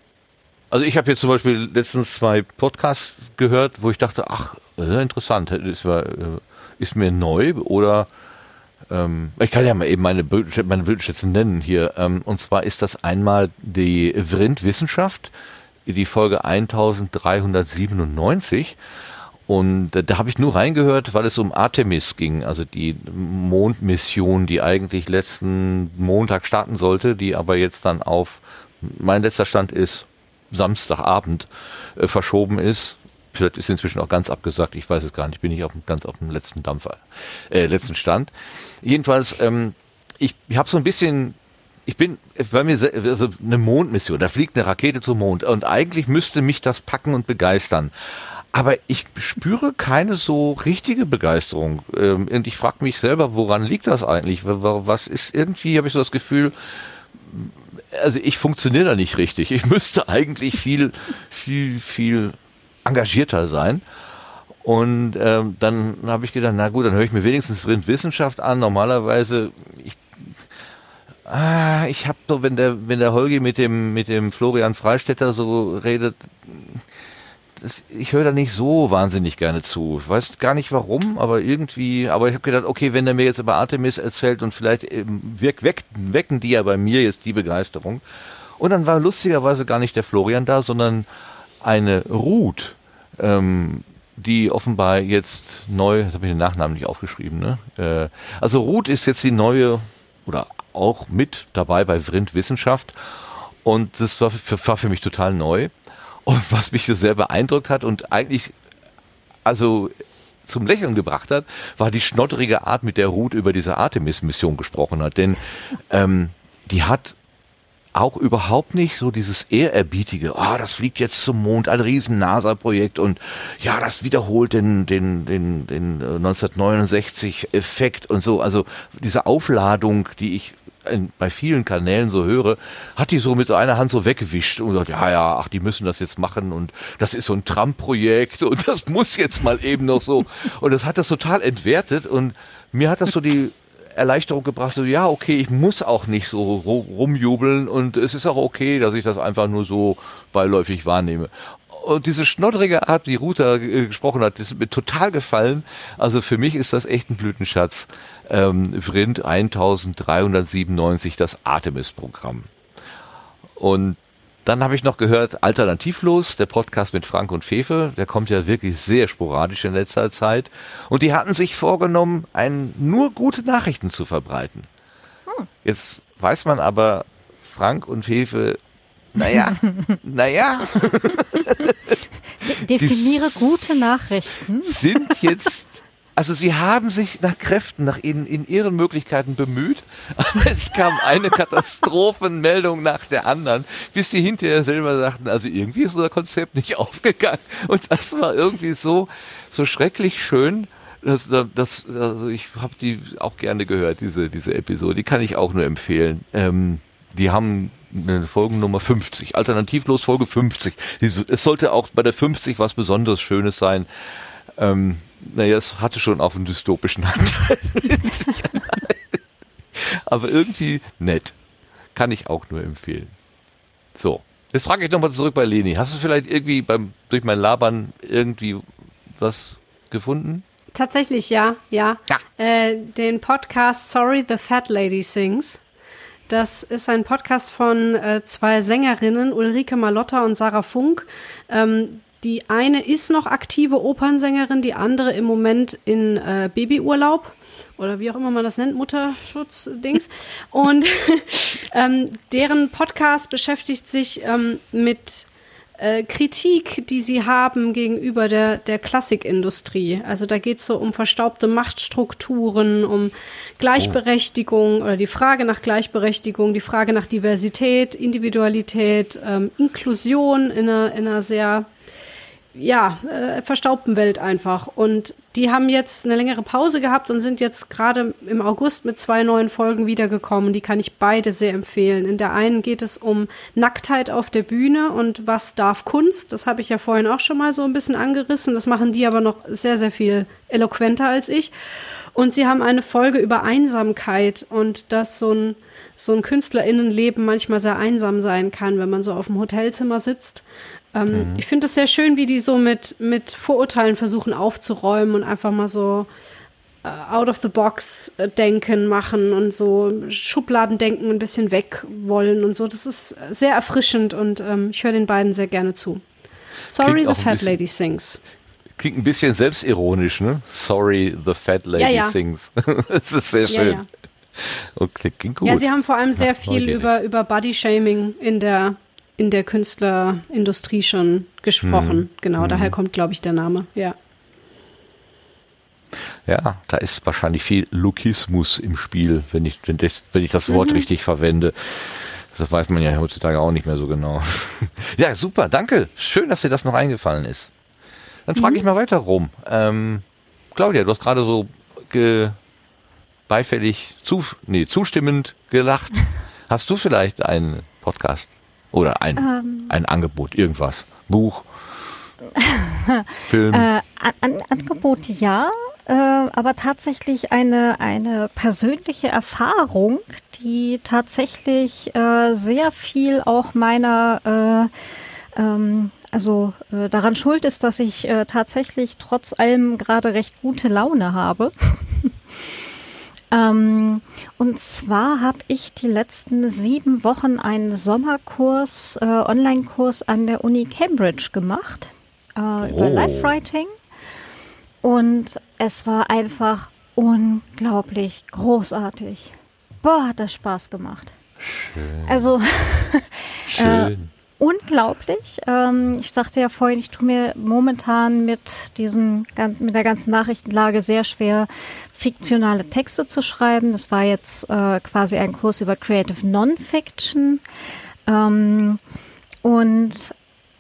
Also ich habe jetzt zum Beispiel letztens zwei Podcasts gehört, wo ich dachte, ach, interessant, ist, äh, ist mir neu oder ähm, ich kann ja mal eben meine, meine Bildschätze nennen hier. Ähm, und zwar ist das einmal die Vrind Wissenschaft, die Folge 1397. Und da habe ich nur reingehört, weil es um Artemis ging, also die Mondmission, die eigentlich letzten Montag starten sollte, die aber jetzt dann auf, mein letzter Stand ist Samstagabend äh, verschoben ist Vielleicht ist inzwischen auch ganz abgesagt, ich weiß es gar nicht, bin ich auf, ganz auf dem letzten Dampfer, äh, letzten Stand. Jedenfalls, ähm, ich, ich habe so ein bisschen ich bin bei mir also eine Mondmission, da fliegt eine Rakete zum Mond und eigentlich müsste mich das packen und begeistern. Aber ich spüre keine so richtige Begeisterung. Ähm, und ich frage mich selber, woran liegt das eigentlich? Was ist irgendwie, habe ich so das Gefühl, also ich funktioniere da nicht richtig. Ich müsste eigentlich viel, viel, viel engagierter sein. Und ähm, dann habe ich gedacht, na gut, dann höre ich mir wenigstens Wissenschaft an. Normalerweise, ich, ah, ich habe so, wenn der, wenn der Holgi mit dem, mit dem Florian Freistetter so redet, das, ich höre da nicht so wahnsinnig gerne zu. Ich weiß gar nicht warum, aber irgendwie, aber ich habe gedacht, okay, wenn er mir jetzt über Artemis erzählt und vielleicht wirk, wecken, wecken die ja bei mir jetzt die Begeisterung. Und dann war lustigerweise gar nicht der Florian da, sondern eine Ruth, ähm, die offenbar jetzt neu, jetzt habe ich den Nachnamen nicht aufgeschrieben, ne? Äh, also Ruth ist jetzt die neue oder auch mit dabei bei Vrind Wissenschaft und das war war für mich total neu. Und was mich so sehr beeindruckt hat und eigentlich, also zum Lächeln gebracht hat, war die schnotterige Art, mit der Ruth über diese Artemis-Mission gesprochen hat. Denn ähm, die hat auch überhaupt nicht so dieses ehrerbietige, oh, das fliegt jetzt zum Mond, ein riesen NASA-Projekt und ja, das wiederholt den, den, den, den 1969 äh, und so. Also diese Aufladung, die ich in, bei vielen Kanälen so höre, hat die so mit so einer Hand so weggewischt und gesagt, ja, ja, ach, die müssen das jetzt machen und das ist so ein Trump-Projekt und das muss jetzt mal eben noch so. Und das hat das total entwertet und mir hat das so die Erleichterung gebracht, so ja, okay, ich muss auch nicht so rumjubeln und es ist auch okay, dass ich das einfach nur so beiläufig wahrnehme. Und diese schnodderige Art, die Ruta äh, gesprochen hat, ist mir total gefallen. Also für mich ist das echt ein Blütenschatz. Ähm, Vrind 1397, das Artemis-Programm. Und dann habe ich noch gehört, Alternativlos, der Podcast mit Frank und Fefe, der kommt ja wirklich sehr sporadisch in letzter Zeit. Und die hatten sich vorgenommen, ein, nur gute Nachrichten zu verbreiten. Hm. Jetzt weiß man aber, Frank und Fefe, naja, naja. Definiere gute Nachrichten. Sind jetzt also sie haben sich nach Kräften, nach ihnen, in ihren Möglichkeiten bemüht, aber es kam eine Katastrophenmeldung nach der anderen, bis sie hinterher selber sagten, also irgendwie ist unser Konzept nicht aufgegangen. Und das war irgendwie so, so schrecklich schön. Das, das, also ich habe die auch gerne gehört, diese, diese Episode. Die kann ich auch nur empfehlen. Ähm, die haben eine Folgennummer 50, alternativlos Folge 50. Es sollte auch bei der 50 was Besonderes Schönes sein. Ähm, naja, es hatte schon auch einen dystopischen Anteil. Aber irgendwie nett. Kann ich auch nur empfehlen. So. Jetzt frage ich nochmal zurück bei Leni. Hast du vielleicht irgendwie beim, durch mein Labern irgendwie was gefunden? Tatsächlich, ja, ja. ja. Äh, den Podcast Sorry the Fat Lady Sings. Das ist ein Podcast von äh, zwei Sängerinnen, Ulrike Malotta und Sarah Funk. Ähm, die eine ist noch aktive Opernsängerin, die andere im Moment in äh, Babyurlaub oder wie auch immer man das nennt, Mutterschutz-Dings. Und ähm, deren Podcast beschäftigt sich ähm, mit äh, Kritik, die sie haben gegenüber der, der Klassikindustrie. Also da geht es so um verstaubte Machtstrukturen, um Gleichberechtigung oder die Frage nach Gleichberechtigung, die Frage nach Diversität, Individualität, ähm, Inklusion in einer, in einer sehr ja, äh, verstaubten Welt einfach. Und die haben jetzt eine längere Pause gehabt und sind jetzt gerade im August mit zwei neuen Folgen wiedergekommen. Die kann ich beide sehr empfehlen. In der einen geht es um Nacktheit auf der Bühne und was darf Kunst. Das habe ich ja vorhin auch schon mal so ein bisschen angerissen. Das machen die aber noch sehr, sehr viel eloquenter als ich. Und sie haben eine Folge über Einsamkeit und dass so ein, so ein KünstlerInnenleben manchmal sehr einsam sein kann, wenn man so auf dem Hotelzimmer sitzt ähm, mhm. Ich finde es sehr schön, wie die so mit, mit Vorurteilen versuchen aufzuräumen und einfach mal so äh, out of the box äh, denken machen und so Schubladendenken ein bisschen weg wollen und so. Das ist sehr erfrischend und ähm, ich höre den beiden sehr gerne zu. Sorry, the Fat Lady Sings. Klingt ein bisschen selbstironisch, ne? Sorry, the Fat Lady ja, ja. Sings. das ist sehr schön. Ja, okay, klingt gut. Ja, sie haben vor allem sehr Ach, viel über, über Body-Shaming in der in der Künstlerindustrie schon gesprochen. Mhm. Genau, mhm. daher kommt, glaube ich, der Name, ja. Ja, da ist wahrscheinlich viel Lukismus im Spiel, wenn ich, wenn das, wenn ich das Wort mhm. richtig verwende. Das weiß man ja heutzutage auch nicht mehr so genau. ja, super, danke. Schön, dass dir das noch eingefallen ist. Dann frage mhm. ich mal weiter rum. Ähm, Claudia, du hast gerade so beifällig, zu, nee, zustimmend gelacht. Hast du vielleicht einen Podcast oder ein, ähm, ein Angebot, irgendwas. Buch, Film. Äh, an, Angebot ja, äh, aber tatsächlich eine, eine persönliche Erfahrung, die tatsächlich äh, sehr viel auch meiner, äh, ähm, also äh, daran schuld ist, dass ich äh, tatsächlich trotz allem gerade recht gute Laune habe. Ähm, und zwar habe ich die letzten sieben Wochen einen Sommerkurs, äh, Online-Kurs an der Uni Cambridge gemacht äh, oh. über Live-Writing. Und es war einfach unglaublich großartig. Boah, hat das Spaß gemacht. Schön. Also, Schön. Unglaublich. Ähm, ich sagte ja vorhin, ich tue mir momentan mit diesem, mit der ganzen Nachrichtenlage sehr schwer, fiktionale Texte zu schreiben. Das war jetzt äh, quasi ein Kurs über Creative Nonfiction. Ähm, und